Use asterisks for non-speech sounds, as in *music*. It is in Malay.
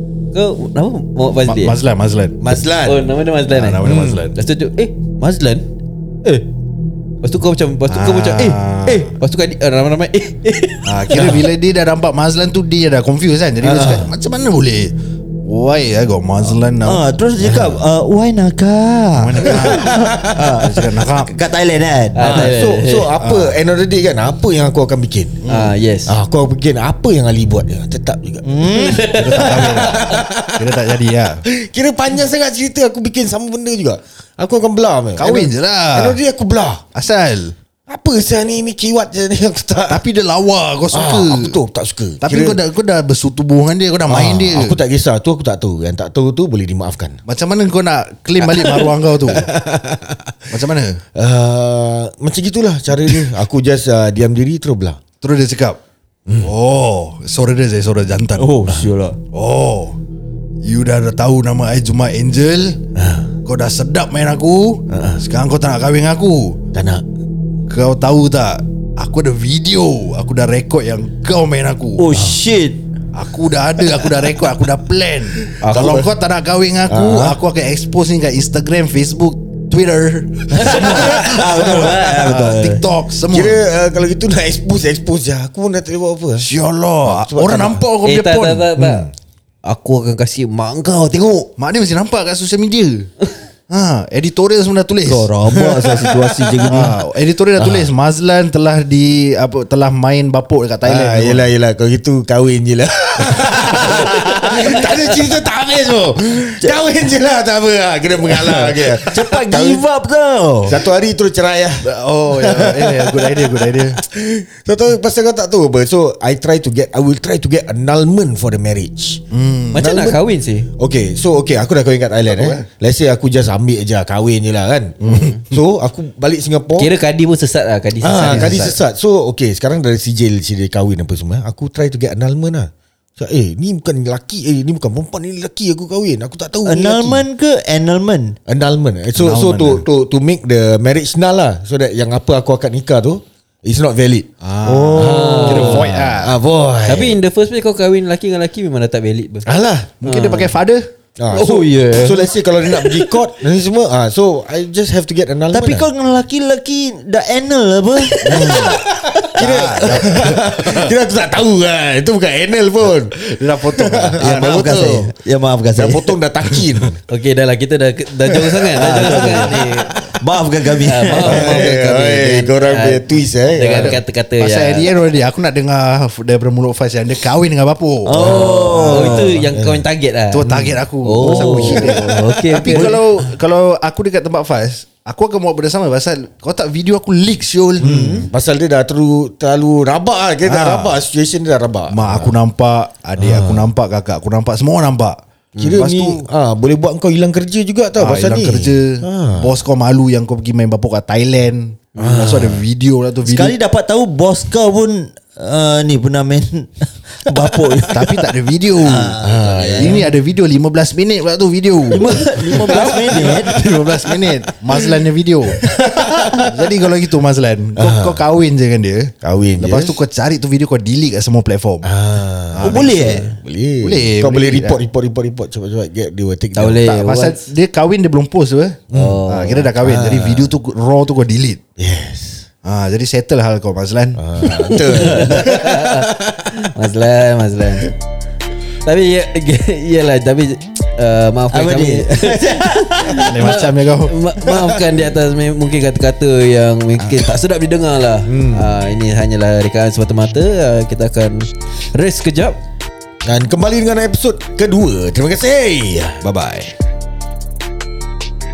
kau nama Muhammad Fazli? Ma- eh? Mazlan Mazlan Mazlan Oh, nama dia Mazlan Ah, eh? nama dia Mazlan. Lepas tu dia, eh, Mazlan? Eh. Lepas tu kau macam, lepas tu kau Ah. macam, eh, eh. Lepas tu Kadi, ah, nama-nama, eh, eh. ha, *laughs* Kira bila dia dah nampak Mazlan tu Dia dah confused kan Jadi dia cakap Macam mana boleh Why I got Mazlan now Ah, Ah, terus dia Eh. cakap uh, why naka? Mana kena Dia cakap nakap Kat Thailand kan. Ah, tak, So tak, so tak. apa End of the day kan Apa yang aku akan bikin Hmm. Ah, yes. Ah, Aku akan bikin Apa yang Ali buat dia Tetap juga Kira tak kahwin lah. Kira tak jadi lah Kira panjang sangat cerita Aku bikin sama benda juga Aku akan belah man. Kahwin je lah. End of the day aku belah Asal Apa saya ni Ni kiwat je ni Aku tak Tapi dia lawa Kau suka ah, Aku tu aku tak suka Ah, Tapi kau dah kau dah bersetubuh dengan dia Kau dah main dia Aku tak kisah Tu aku tak tahu Yang tak tahu tu Boleh dimaafkan Macam mana kau nak Claim balik maruah kau *laughs* tu Macam mana uh, Macam gitulah Cara dia Aku just uh, Diam diri terus belah Terus dia cakap Oh Suara dia saya suara jantan Oh, sure lah. You dah, dah tahu nama I Jumat Angel Kau dah sedap main aku Sekarang kau tak nak kahwin dengan aku Tak nak Kau tahu tak Aku ada video Aku dah rekod yang kau main aku Oh shit. Aku dah ada Aku dah rekod Aku dah plan Kalau kau tak nak kahwin dengan aku Aku akan expose ni kat Instagram Facebook Twitter ah, betul, ah, betul. TikTok Semua Kira uh, kalau gitu Nak expose Expose je Aku pun dah tak boleh buat apa Syallah Sebab Orang tak nampak kau Eh, punya tak, pon tak, tak, tak. Aku akan kasih mak kau tengok. Mak dia mesti nampak kat social media Ha, editorial semua dah tulis. Kau rabak saya situasi je gini. Ah. Ha, editorial dah tulis Mazlan telah di apa telah main bapuk dekat Thailand. Ah, yelah yelah Kau gitu kahwin je lah Tak ada cerita tak habis pun Kahwin je lah tak apa lah. Kena mengalah okay. Cepat give up tau. Satu hari terus cerai lah Oh, ya, yeah, yeah, good idea, good idea. So tahu pasal kau tak tahu apa So I try to get I will try to get annulment for the marriage hmm. Macam nak kahwin sih Okay so okay Aku dah kahwin kat Thailand eh. Let's say aku just ambil je Kahwin je lah kan *laughs* So aku balik Singapore Kira Kadi pun sesat lah Kadi sesat Ah, dia kali sesat. So okay, sekarang dari sijil sijil kahwin apa semua, eh, aku try to get annulment lah. So, eh, ni bukan lelaki, eh, ni bukan perempan, ni lelaki aku kahwin. Aku tak tahu ni lelaki. Annulment ke annulment? Annulment. eh. So so to to to make the marriage null lah. So that yang apa aku akad nikah tu is not valid. Ah. Oh. Kira void lah. Ah, boy. Tapi in the first place Kau kahwin lelaki dengan lelaki Memang dah tak valid pun alah. Mungkin dia pakai father. Ah, Oh, so, yeah. So let's say kalau dia nak pergi court dan ni semua, ah, so I just have to get annulment. lah. Tapi Hmm. kau dengan lelaki-lelaki dah anal apa? kira, *laughs* kira aku Ah, tak tahu lah. Itu bukan anal pun. Dia dah potong. *laughs* ya dah maafkan potong. saya. Ya maafkan Dah saya. potong dah takin. Okay dah lah Kita dah, dah jauh sangat Dah Ah, jauh sangat ni *laughs* Maafkan kami. maaf. Eh, kami. eh, korang Ah, punya twist eh. Dengan kata-kata Pasal at the end yang already Aku nak dengar Daripada mulut Faiz yang Dia kahwin dengan bapuk oh. Oh, itu yang kau yang target lah Itu target aku Oh. Terus aku hit *laughs* dia. Okay, Tapi okay. kalau Kalau aku dekat tempat Faiz Aku akan buat benda sama Pasal Kau tak video aku leak Syul hmm. Pasal dia dah terlalu, terlalu rabak lah. Kita dah Ah. rabak. Situation dia dah rabak. Mak aku nampak Adik aku nampak Kakak aku nampak Semua orang nampak Kira Lepas ni tu ah, boleh buat kau hilang kerja juga tau ah, Pasal pasal ni. kerja Ah. Bos kau malu Yang kau pergi main bapuk kat Thailand Ah. Lepas tu ada video lah tu video. Sekali dapat tahu bos kau pun uh, ni pernah main *laughs* bapuk. Tapi tak ada video Ah, Ah, ya. Ini ada video 15 minit pula tu *laughs* video *laughs* 15 minit. 15 minit Mazlannya *laughs* video Jadi kalau gitu Mazlan kau, kau kahwin je dengan dia Ah. Kahwin Lepas tu je. kau cari tu video Kau delete kat semua platform Ah, Oh, boleh eh? boleh. Boleh, Kau boleh boleh, report, report, report, report. Cepat-cepat get dia take Tak down. boleh Tak pasal Once- Dia kahwin dia belum post tu eh Oh. ha, Kira dah kahwin Ah. Jadi video tu Raw tu kau delete Yes. ha, Jadi settle hal kau Mazlan Ah, betul. Mazlan Mazlan Tapi ya, Iyalah Tapi uh, Maafkan Apa kami ni? Lain macam dia kau Ma- Maafkan di atas me- Mungkin kata-kata Yang mungkin tak sedap didengar lah Ah, Ini hanyalah Rekaan semata-mata Ah, Kita akan Rest sekejap *laughs* Dan kembali dengan episod kedua. Terima kasih. Bye-bye.